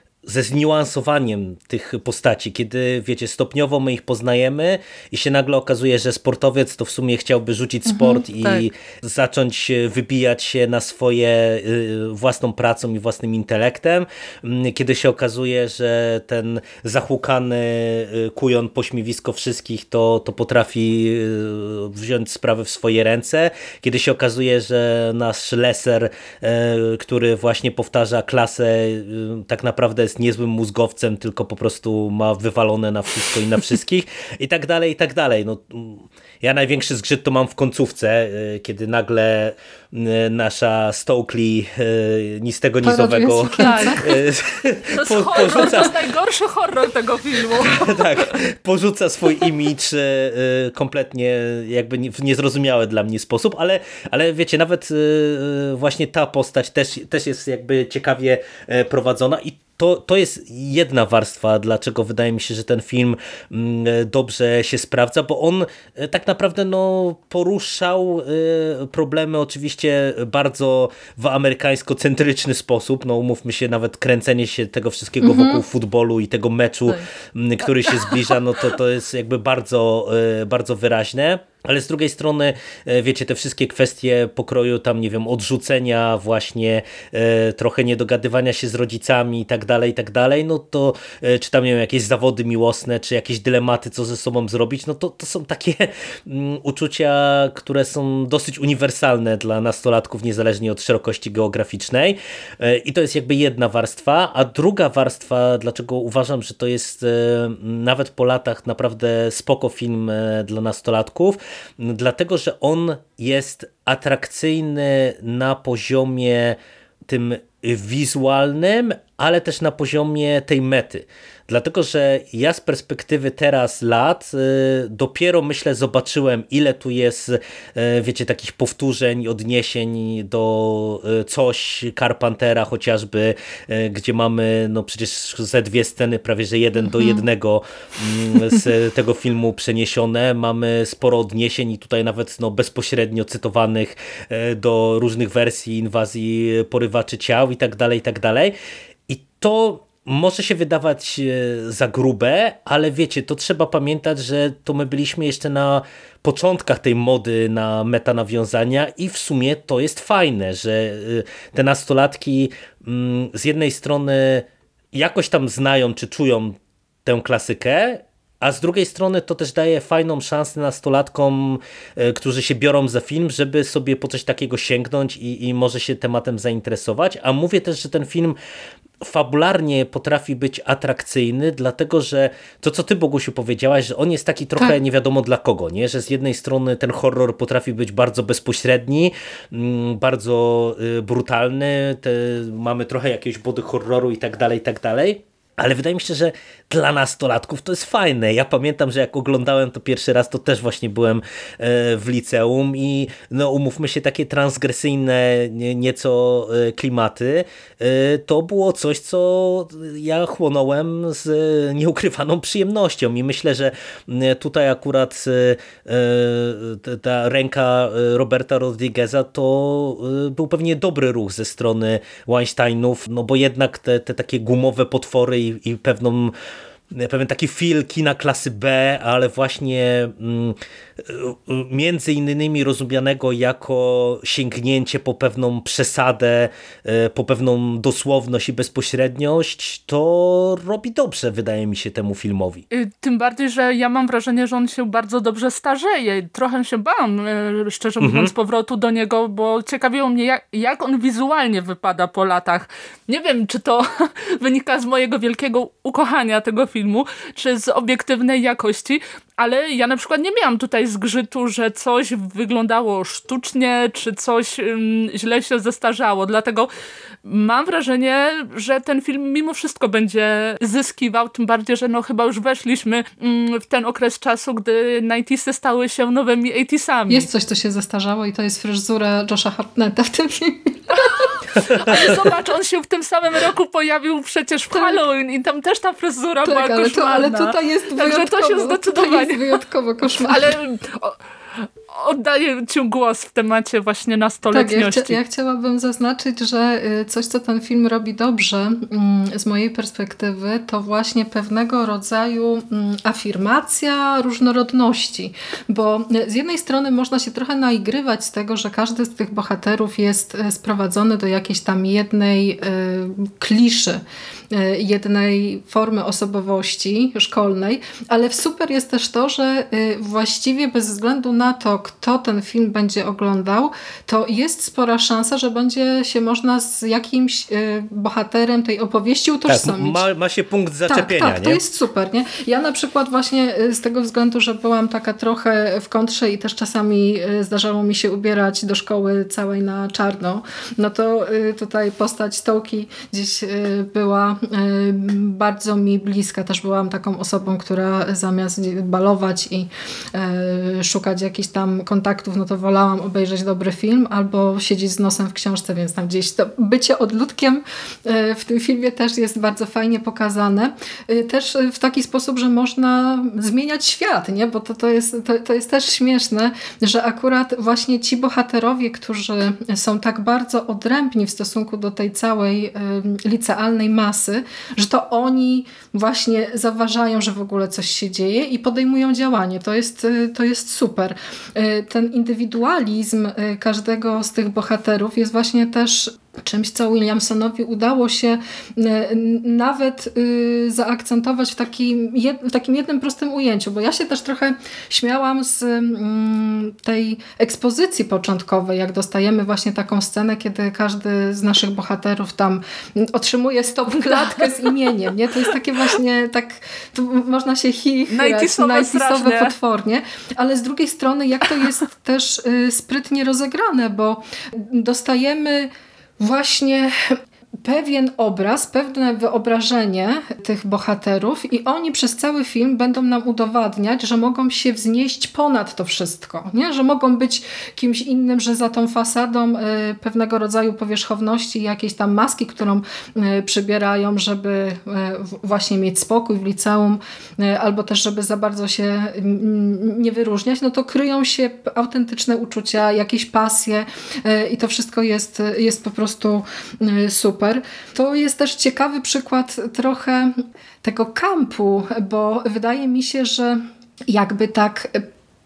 ze zniuansowaniem tych postaci, kiedy wiecie, stopniowo my ich poznajemy i się nagle okazuje, że sportowiec to w sumie chciałby rzucić mhm, sport mhm, i tak. zacząć wybijać się na swoje y, własną pracą i własnym intelektem, mm, kiedy się okazuje, że ten zahukany y, kujon pośmiewisko wszystkich to, to potrafi wziąć sprawę w swoje ręce, kiedy się okazuje, że nasz leser, który właśnie powtarza klasę, tak naprawdę jest jest niezłym mózgowcem, tylko po prostu ma wywalone na wszystko i na wszystkich i tak dalej, i tak dalej. No, ja największy zgrzyt to mam w końcówce, y, kiedy nagle y, nasza Stokely y, ni z tego nizowego to, jest po, porzuca... to jest najgorszy horror tego filmu. tak, porzuca swój imidż kompletnie jakby w niezrozumiały dla mnie sposób, ale, ale wiecie, nawet właśnie ta postać też, też jest jakby ciekawie prowadzona i to, to jest jedna warstwa, dlaczego wydaje mi się, że ten film mm, dobrze się sprawdza, bo on e, tak naprawdę no, poruszał e, problemy oczywiście bardzo w amerykańsko-centryczny sposób. No umówmy się, nawet kręcenie się tego wszystkiego mhm. wokół futbolu i tego meczu, tak. który się zbliża, no to, to jest jakby bardzo, e, bardzo wyraźne. Ale z drugiej strony, e, wiecie, te wszystkie kwestie pokroju tam, nie wiem, odrzucenia właśnie, e, trochę niedogadywania się z rodzicami i tak dalej, i tak dalej, no to e, czy tam, nie wiem, jakieś zawody miłosne, czy jakieś dylematy, co ze sobą zrobić, no to, to są takie mm, uczucia, które są dosyć uniwersalne dla nastolatków, niezależnie od szerokości geograficznej. I to jest jakby jedna warstwa, a druga warstwa, dlaczego uważam, że to jest nawet po latach naprawdę spoko film dla nastolatków, dlatego że on jest atrakcyjny na poziomie tym wizualnym, ale też na poziomie tej mety. Dlatego, że ja z perspektywy teraz lat y, dopiero myślę zobaczyłem ile tu jest, y, wiecie, takich powtórzeń, odniesień do y, coś Carpentera chociażby, gdzie mamy no przecież ze dwie sceny prawie, że jeden do mhm. jednego mm, z tego filmu przeniesione. Mamy sporo odniesień i tutaj nawet no, bezpośrednio cytowanych do różnych wersji inwazji porywaczy ciał i tak dalej, i tak dalej. I to może się wydawać e, za grube, ale wiecie, to trzeba pamiętać, że to my byliśmy jeszcze na początkach tej mody na metanawiązania i w sumie to jest fajne, że e, te nastolatki mm, z jednej strony jakoś tam znają czy czują tę klasykę, a z drugiej strony to też daje fajną szansę nastolatkom, e, którzy się biorą za film, żeby sobie po coś takiego sięgnąć i, i może się tematem zainteresować. A mówię też, że ten film fabularnie potrafi być atrakcyjny, dlatego że to, co ty Bogusiu powiedziałaś, że on jest taki trochę tak. nie wiadomo dla kogo, nie? że z jednej strony ten horror potrafi być bardzo bezpośredni, mm, bardzo y, brutalny, mamy trochę jakiegoś body horroru i tak dalej, i tak dalej. Ale wydaje mi się, że dla nastolatków to jest fajne. Ja pamiętam, że jak oglądałem to pierwszy raz, to też właśnie byłem e, w liceum i no umówmy się, takie transgresyjne nieco e, klimaty, e, to było coś, co ja chłonąłem z nieukrywaną przyjemnością i myślę, że tutaj akurat ta ręka Roberta Rodrigueza to był pewnie dobry ruch ze strony Weinsteinów, no bo jednak te, te takie gumowe potwory i, i pewną pewien taki feel kina klasy B, ale właśnie mm, między innymi rozumianego jako sięgnięcie po pewną przesadę, e, po pewną dosłowność i bezpośredniość, to robi dobrze, wydaje mi się, temu filmowi. Tym bardziej, że ja mam wrażenie, że on się bardzo dobrze starzeje. Trochę się bałam, e, szczerze mówiąc, mhm. powrotu do niego, bo ciekawiło mnie, jak, jak on wizualnie wypada po latach. Nie wiem, czy to wynika z mojego wielkiego ukochania tego filmu, czy z obiektywnej jakości, ale ja na przykład nie miałam tutaj zgrzytu, że coś wyglądało sztucznie, czy coś um, źle się zestarzało, dlatego mam wrażenie, że ten film mimo wszystko będzie zyskiwał, tym bardziej, że no chyba już weszliśmy um, w ten okres czasu, gdy 90 stały się nowymi 80 Jest coś, co się zestarzało i to jest fryzura Josha Hartnetta w tym filmie. Ale zobacz, on się w tym samym roku pojawił przecież w tak. Halloween i tam też ta fryzura tak, była ale koszmarna. To, ale tutaj jest Także to się zdecydowanie... jest wyjątkowo koszmarne. Ale oddaję Ci głos w temacie właśnie nastoletniości. Tak, ja, ja chciałabym zaznaczyć, że y, coś, co ten film robi dobrze mm, z mojej perspektywy, to właśnie pewnego rodzaju mm, afirmacja różnorodności. Bo y, z jednej strony można się trochę naigrywać z tego, że każdy z tych bohaterów jest y, sprowadzony do jakiejś tam jednej kliszy, jednej formy osobowości szkolnej, ale super jest też to, że właściwie bez względu na to, kto ten film będzie oglądał, to jest spora szansa, że będzie się można z jakimś y, bohaterem tej opowieści utożsamić. Tak, ma, ma się punkt zaczepienia. Tak, tak nie? to jest super. Nie? Ja na przykład właśnie z tego względu, że byłam taka trochę w kontrze i też czasami zdarzało mi się ubierać do szkoły całej na czarno, no to tutaj postać Stołki gdzieś była bardzo mi bliska. Też byłam taką osobą, która zamiast balować i szukać jakichś tam kontaktów, no to wolałam obejrzeć dobry film albo siedzieć z nosem w książce, więc tam gdzieś to bycie odludkiem e, w tym filmie też jest bardzo fajnie pokazane. E, też w taki sposób, że można zmieniać świat, nie? bo to, to, jest, to, to jest też śmieszne, że akurat właśnie ci bohaterowie, którzy są tak bardzo odrębni w stosunku do tej całej licealnej masy, że to oni właśnie zauważają, że w ogóle coś się dzieje i podejmują działanie. To jest, to jest super. E, ten indywidualizm e, każdego z tych bohaterów jest właśnie też czymś, co Williamsonowi udało się e, nawet y, zaakcentować w takim, w takim jednym prostym ujęciu, bo ja się też trochę śmiałam z mm, tej ekspozycji początkowej, jak dostajemy właśnie taką scenę, kiedy każdy z naszych bohaterów tam otrzymuje stop klatkę z imieniem, nie? To jest takie właśnie tak, można się chichrać, najtisowe potwornie, ale z drugiej strony jak to jest też y, sprytnie rozegrane, bo dostajemy właśnie pewien obraz, pewne wyobrażenie tych bohaterów i oni przez cały film będą nam udowadniać, że mogą się wznieść ponad to wszystko, nie? że mogą być kimś innym, że za tą fasadą y, pewnego rodzaju powierzchowności, jakiejś tam maski, którą y, przybierają, żeby y, właśnie mieć spokój w liceum, albo też żeby za bardzo się nie wyróżniać, no to kryją się autentyczne uczucia, jakieś pasje i to wszystko jest, jest po prostu super. To jest też ciekawy przykład trochę tego kampu, bo wydaje mi się, że jakby tak